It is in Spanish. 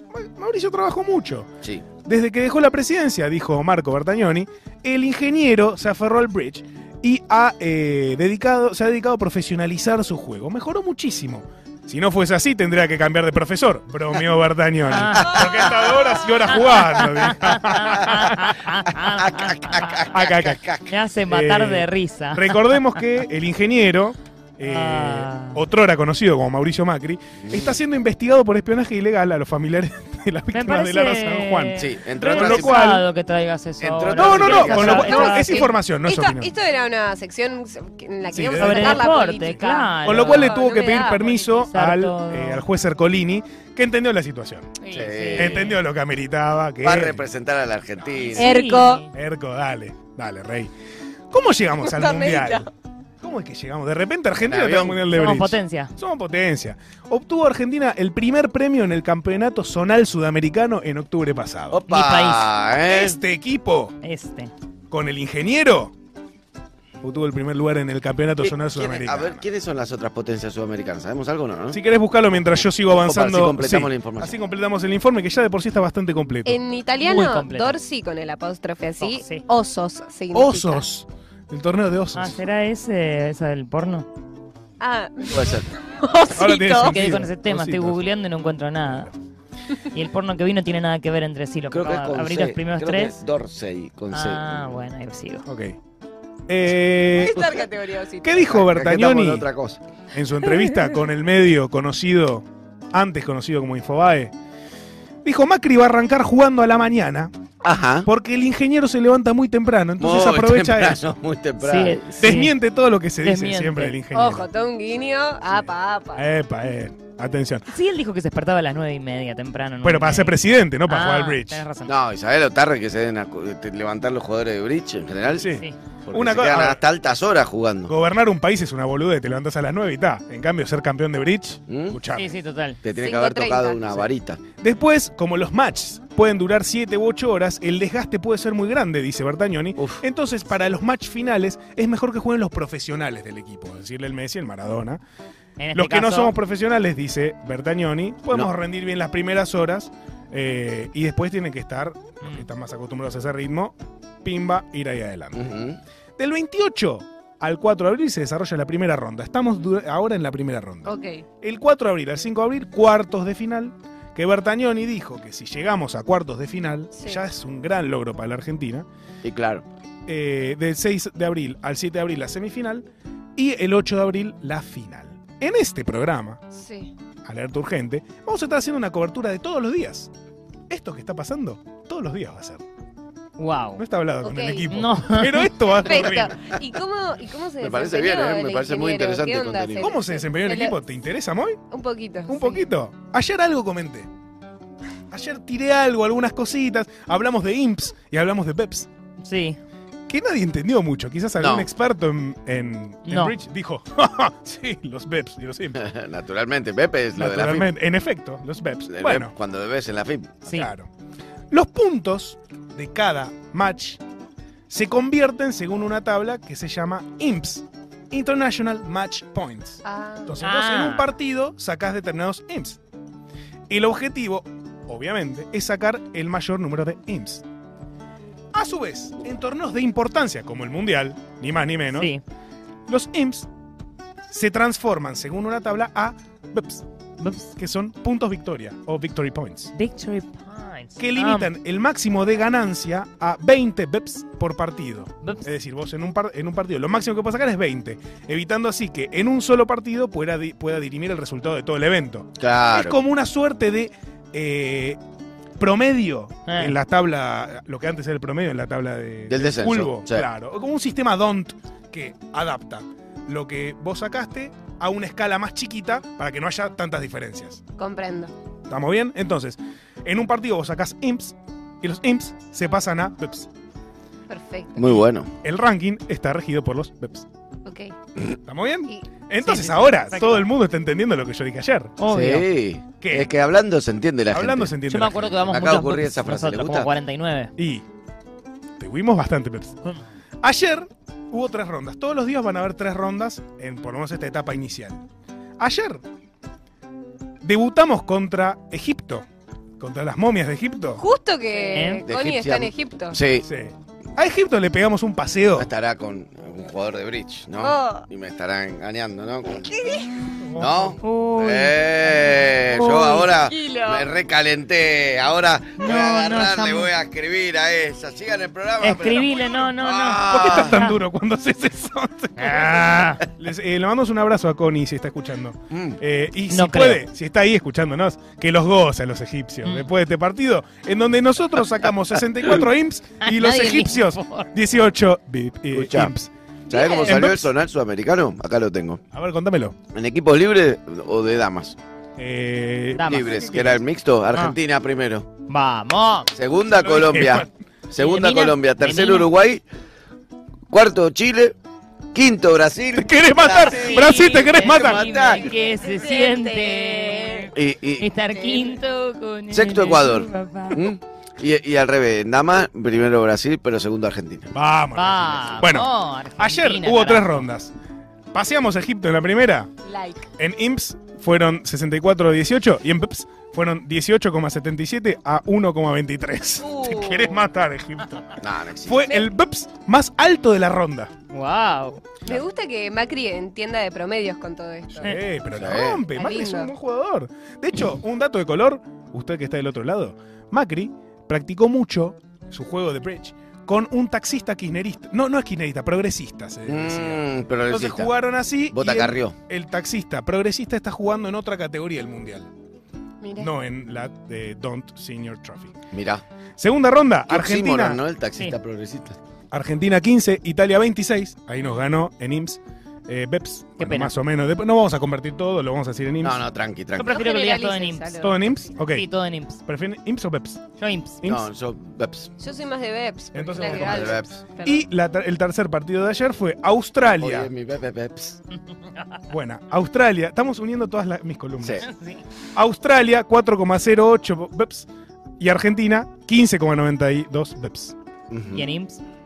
Ma- Mauricio trabajó mucho. Sí. Desde que dejó la presidencia, dijo Marco Bertagnoni, el ingeniero se aferró al bridge y ha, eh, dedicado, se ha dedicado a profesionalizar su juego. Mejoró muchísimo. Si no fuese así, tendría que cambiar de profesor, bromeó Bertagnoni. Ah. Porque está de horas y horas jugando. dijo. ah, Acá, acá. Me hace matar Eh, de risa. Recordemos que el ingeniero, eh, Ah. otrora conocido como Mauricio Macri, está siendo investigado por espionaje ilegal a los familiares de las Me víctimas parece... de Lara San Juan. Eh, Sí, entre Entre Con lo otras. cual- que traigas eso. entre ahora. otras No, no, no, Esa- con lo cual- no, esa- es información, no es esto, opinión. esto era una sección en la que Sí, íbamos a sobre sacar la deporte, política. claro. Con lo cual le No, tuvo no que me pedir da permiso politizar al, todo. eh, al juez Ercolini, que entendió la situación. Sí. Sí. Entendió lo que ameritaba. Que Va a representar a la Argentina. Eh, Erco. Erco, dale, dale, rey. ¿Cómo llegamos al Torneito. mundial? ¿Cómo es que llegamos? De repente Argentina En está en el avión. mundial de Somos bridge. potencia. Somos potencia. Obtuvo Argentina el primer premio en el campeonato zonal sudamericano en octubre pasado. Opa, ¿eh? Este equipo, Este. con el ingeniero, obtuvo el primer lugar en el campeonato ¿Quién- quién- zonal a sudamericano. ver, ¿quiénes son las otras potencias sudamericanas? ¿Sabemos algo o no? no? Si querés buscarlo mientras yo sigo avanzando. Así completamos sí, la información. Así completamos el informe, que ya de por sí está bastante completo. En Muy italiano, completo. Oh, Dorsi con el apóstrofe así, Dorsi. osos significa. Osos. El torneo de osos. Ah, ¿será ese, esa del porno? Ah, Puede ser. Ahora tiene osito. sentido. Quedé con ese tema, estoy Ositos. googleando y no encuentro nada. Y el porno que vi no tiene nada que ver entre sí. Lo que Creo que es acabo con de Ah, abrir C, los primeros creo que tres. es Dorsey con C. Ah, bueno, ahí sigo. Ok. Eh, Esta categoría osito. ¿Qué dijo Acá estamos en Bertagnoni otra cosa. en su entrevista con el medio conocido, antes conocido como Infobae? Dijo, Macri va a arrancar jugando a la mañana Ajá. porque el ingeniero se levanta muy temprano, Pues, entonces Muy aprovecha temprano, eso. Muy temprano. Sí, sí. Desmiente todo lo que se dice Desmiente. siempre del ingeniero. Ojo, todo un guiño. Apa, apa. Epa, eh. Atención. Sí, él dijo que se despertaba a las nueve y media temprano. Bueno, para ser presidente, Ah, no para jugar al bridge. bridge. Tenés razón. No, y sabés lo tarde que se deben acu- te- levantar los jugadores de bridge en general. Sí. Sí. Porque Una se cosa- quedan a ver. hasta altas horas jugando. Gobernar un país es una boluda, te levantas a las 9 y ta. En cambio, ser campeón de bridge, ¿Mm? escuchame. sí, sí, total. Te tiene que haber 5:30. tocado una varita. Después, como los matches pueden durar 7 u 8 horas, el desgaste puede ser muy grande, dice Bertagnoni. Uf. Entonces, para los match finales, es mejor que jueguen los profesionales del equipo, es decir, el Messi, el Maradona. En este los que no caso, somos profesionales, dice Bertagnoni, podemos No. rendir bien las primeras horas eh, y después tienen que estar, los Mm. que están más acostumbrados a ese ritmo, pimba, ir ahí adelante. Ujú. Del 28 al 4 de abril se desarrolla la primera ronda. Estamos du- ahora en la primera ronda. Ok. El 4 de abril al 5 de abril, cuartos de final. Que Bertagnoni dijo que si llegamos a cuartos de final, Sí. ya es un gran logro para la Argentina. Y claro. Eh, del 6 de abril al 7 de abril, la semifinal. Y el 8 de abril, la final. En este programa, Sí. Alerta Urgente, vamos a estar haciendo una cobertura de todos los días. Esto que está pasando, todos los días va a ser. Wow. No está hablado con Ok. el equipo. No. Pero esto va a ocurrir. Perfecto. ¿Y cómo, ¿Y cómo se Me parece desempeñó bien, ¿eh? el Me parece muy ingeniero? interesante ¿Qué el onda? contenido. ¿Cómo se desempeñó el El- equipo? ¿Te interesa, Moy? Un poquito. Un sí. poquito. Ayer algo comenté. Ayer tiré algo, algunas cositas. Hablamos de IMPS y hablamos de PEPS. Sí. Que nadie entendió mucho. Quizás algún No. experto en, en, en No. Bridge dijo, "Ja, ja, sí, los BEPS y los IMPS. Naturalmente, Pepe es lo de la FIP. Naturalmente, en efecto, los BEPS. El bueno, Pep Cuando debes en la FIP. Sí. claro. Los puntos de cada match se convierten según una tabla que se llama IMPS, International Match Points. Ah. Entonces vos Ah. en un partido sacás determinados IMSS. El objetivo, obviamente, es sacar el mayor número de IMSS. A su vez, en torneos de importancia como el Mundial, ni más ni menos, Sí. los IMSS se transforman, según una tabla, a BEPS, Ups. que son puntos victoria o victory points, Victory Points. que Ah, limitan el máximo de ganancia a 20 BEPS por partido. ups. Es decir, vos en un, par- en un partido lo máximo que puedes sacar es 20, evitando así que en un solo partido pueda, di- pueda dirimir el resultado de todo el evento. Es Claro. como una suerte de eh, promedio Eh. en la tabla, lo que antes era el promedio en la tabla de, Del descenso, Fulvo, sí. claro. Como un sistema DONT que adapta lo que vos sacaste a una escala más chiquita para que no haya tantas diferencias. Comprendo. ¿Estamos bien? Entonces, en un partido vos sacás IMPS y los IMPS se pasan a BEPS. Perfecto. Muy bueno. El ranking está regido por los BEPS. Ok. ¿Estamos bien? Y- Entonces sí, sí, ahora exacto. todo el mundo está entendiendo lo que yo dije ayer. Obvio. Sí. ¿Qué? Es que hablando se entiende la Hablando se gente. entiende. Yo me la acuerdo que gente. vamos Acá muchas ocurría veces esa frase, ¿le nosotros, gusta? como 49. Y tuvimos bastante Peps. Ayer hubo tres rondas. Todos los días van a haber tres rondas en por lo menos esta etapa inicial. Ayer debutamos contra Egipto, contra las momias de Egipto. Justo que De Connie está en Egipto. Egipto. Sí. Sí. A Egipto le pegamos un paseo. Estará con un un jugador de bridge, ¿no? Oh. Y me estará engañando, ¿no? Oh. ¿No? Uy. Eh, yo Uy, ahora tranquilo. me recalenté. Ahora voy No, a no, agarrar, le estamos- voy a escribir a esa. Sigan el programa. pero- Escribile, no, no, no. ¿Por qué estás tan Ah. duro cuando haces eso? Ah. Les, eh, le mandamos un abrazo a Connie si está escuchando. Mm. Eh, y si No creo. puede, si está ahí escuchándonos, que los goza los egipcios Mm. después de este partido, en donde nosotros sacamos 64 imps y A los nadie le egipcios 18 bi- eh, Escuchá. imps. ¿Sabés cómo Bien. salió el Entonces- zonal sudamericano? Acá lo tengo. A ver, contámelo. ¿En equipos libres o de damas? Eh, Damas. Ah. Libres, que era el mixto. Argentina primero. Vamos. Segunda Lo dije, Colombia. Segunda Mina, Colombia. Tercero Mina. Uruguay. Cuarto Chile. Quinto Brasil. ¡Te querés matar! Brasil. ¡Brasil, te querés Sí, matar! dime ¿Qué se siente? siente. Y, y- Estar quinto con Sexto el- Ecuador. papá. ¿Mm? Y- y al revés, en damas, primero Brasil, pero segundo Argentina. Vamos. Vamos, Bueno, ayer Argentina, hubo tres carajo. rondas. Paseamos a Egipto en la primera. Like. En imps fueron 64-18 y en peps fueron 18,77 a 1,23. Uh. Te querés matar, Egipto. No, no existe. Fue el peps más alto de la ronda. Wow. Me gusta que Macri entienda de promedios con todo esto. Eh, pero Sí. la rompe. Está Macri es lindo. un buen jugador. De hecho, un dato de color, usted que está del otro lado, Macri practicó mucho su juego de bridge con un taxista kirchnerista. No, no es kirchnerista, progresista se decía. Mm, Entonces progresista. jugaron así. Bota y el- Carrió. el taxista progresista está jugando en otra categoría del mundial. Mirá. No en la de Don't Senior Trophy. Mirá. Segunda ronda, Qué Argentina. oxímoron, ¿no? El taxista Sí. progresista. Argentina 15, Italia 26. Ahí nos ganó en IMSS. Eh, Beps, bueno, pena. más o menos. Después- no vamos a convertir todo, lo vamos a decir en IMSS. No, no, tranqui, Yo tranqui. prefiero que digas todo en generalices, IMSS. Aló. ¿Todo en IMSS? Ok. Sí, todo en IMSS. ¿Prefieren IMSS o Beps? Yo IMSS. IMSS. No, yo. Beps. Yo soy más de Beps. porque Entonces la vamos legal. con el Beps. Perdón. Y la ter- el tercer partido de ayer fue Australia. Oye, mi Bepe Beps. Buena, Australia. Estamos uniendo todas las- mis columnas. Sí. Sí. Australia 4,08 Beps. Y Argentina 15,92 Beps. Ujú. Y en IMSS.